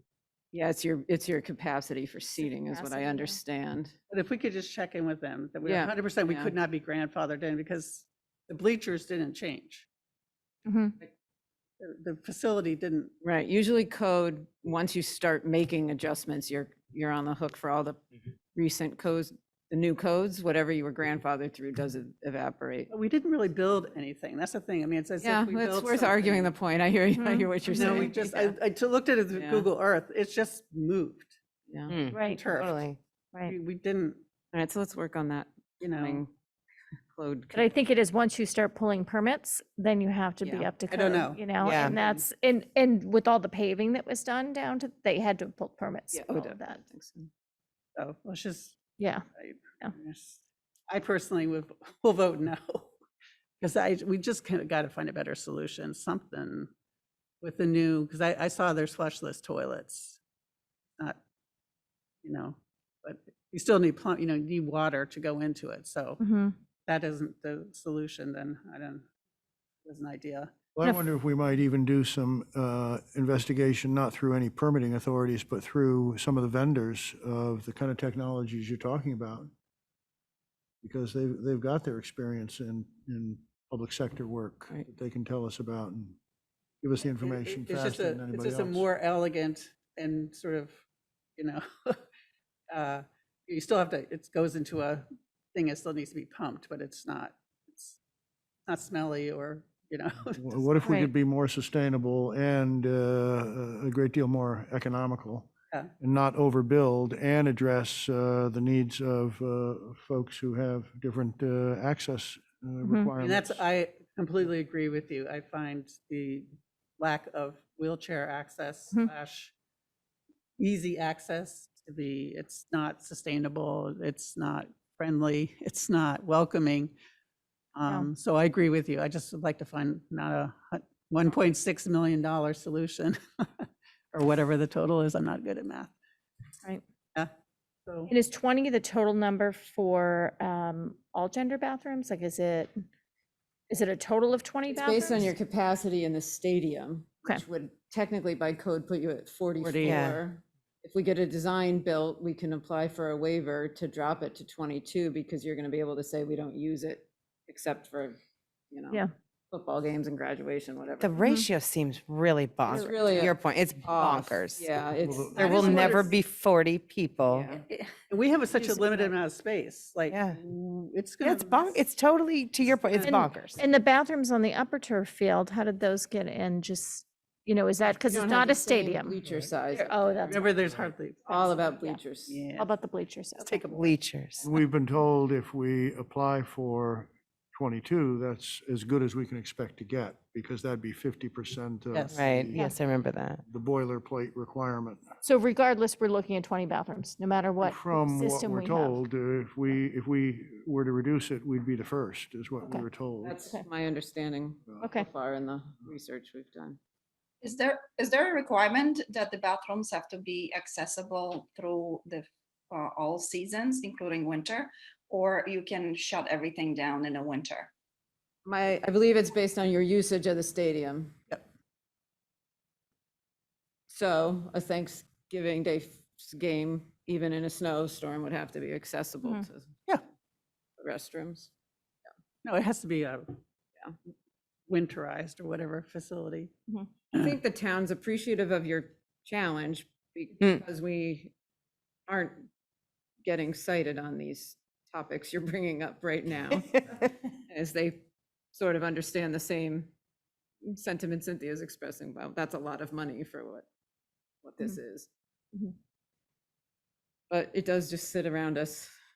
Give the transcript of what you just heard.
Yeah, it's your, it's your capacity for seating is what capacity, I yeah. understand. but if we could just check in with them, that we Yeah, hundred percent, we yeah. could not be grandfathered in because the bleachers didn't change. Mhm. The- The facility didn't, Right, usually code, once you start making adjustments, you're, you're on the hook for all the recent codes, the new codes, whatever you were grandfathered through does e, evaporate. but we didn't really build anything. That's the thing. I mean, it's Oh, as Yeah, if we it's built worth arguing the something. point. I hear, you. I Mhm. hear what you're No, saying. we just, I, Yeah, I t- looked at it with Yeah. Google Earth. It's just moved. yeah. Mm. Right, turf. Totally. right. We, we didn't, All right, so let's work on that. you know, coming Code. But I think it is, once you start pulling permits, then you have to be Yeah. up to I don't know. code, you know? Yeah. And that's, and, and with all the paving that was done down to, they had to pull permits Yeah, for oh, all of definitely, that. I think so. so let's just, Yeah, Yeah. yes. I personally would, will vote no. Because I, we just kind of got to find a better solution, something with the new, because I, I saw there's flushless toilets. Not, you know, but you still need plumb, you know, you need water to go into it. So hmm that isn't the solution, then I don't, was an idea. Well, I Enough. wonder if we might even do some uh, investigation, not through any permitting authorities, but through some of the vendors of the kind of technologies you're talking about. Because they've, they've got their experience in, in public sector work Right. that they can tell us about and give us the It- it- information it's just faster a- than It's anybody just a else. more elegant and sort of, you know, uh, you still have to, it goes into a thing that still needs to be pumped, but it's not, it's not smelly or, you know. it Wh- doesn't- What if we Right. could be more sustainable and uh, a great deal more economical? Yeah. And not overbuild and address uh, the needs of uh, folks who have different uh, access uh, Mm-hmm. And that's, requirements. I completely agree with you. I find the lack of wheelchair access Mhm. slash easy access to be, it's not sustainable, it's not friendly, it's not welcoming. Um, So I agree with you. I just would like to find not a hu- $1.6 million dollar solution or whatever the total is. I'm not good at math. Right. Yeah. So And is twenty the total number for, um, all gender bathrooms? Like, is it, is it a total of twenty It's bathrooms? based on your capacity in the stadium, Okay. which would technically by code put you at Yeah. forty-four. If we get a design built, we can apply for a waiver to drop it to twenty-two because you're gonna be able to say we don't use it except for, you know. Yeah. Football games and graduation, whatever. The ratio seems really bonkers. Mm-hmm. really to Your a- point, it's Off, bonkers. Yeah, it's. Well, There I will just wonder never if- be 40 people. Yeah. and we have such a Use- limited amount of space, like, Yeah. w- it's Yeah, going to. It's bonk, it's totally, to your point, it's And- bonkers. And the bathrooms on the upper turf field, how did those get in? Just, you know, is that, because you it's don't have not the a same stadium? Bleacher size, Oh, that's Remember, there's hardly. all about yeah. bleachers. Yeah. How about the bleachers? Let's Okay. take a break. Bleachers. We've been told if we apply for 22, that's as good as we can expect to get, because that'd be 50% of Yes. Right, the- yes, I remember that. the boilerplate requirement. So regardless, we're looking at twenty bathrooms, no matter what From what system we're we have. told, uh, if we, if we were to reduce it, we'd be the first, is what we Okay. were told. That's Okay. my understanding so Okay. far in the research we've done. Is there, is there a requirement that the bathrooms have to be accessible through the, uh, all seasons, including winter? Or you can shut everything down in the winter? My, I believe it's based on your usage of the stadium. Yep. So a Thanksgiving Day s- game, even in a snowstorm, would have to be accessible Mhm. to. Mm-hmm. Yeah. Restrooms. No, it has to be a Yeah. winterized or whatever facility. I think the town's appreciative of your challenge Mm. because we aren't getting cited on these topics you're bringing up right now. as they sort of understand the same sentiment Cynthia's expressing about, that's a lot of money for what, what this Mm-hmm. is. Mhm. But it does just sit around us.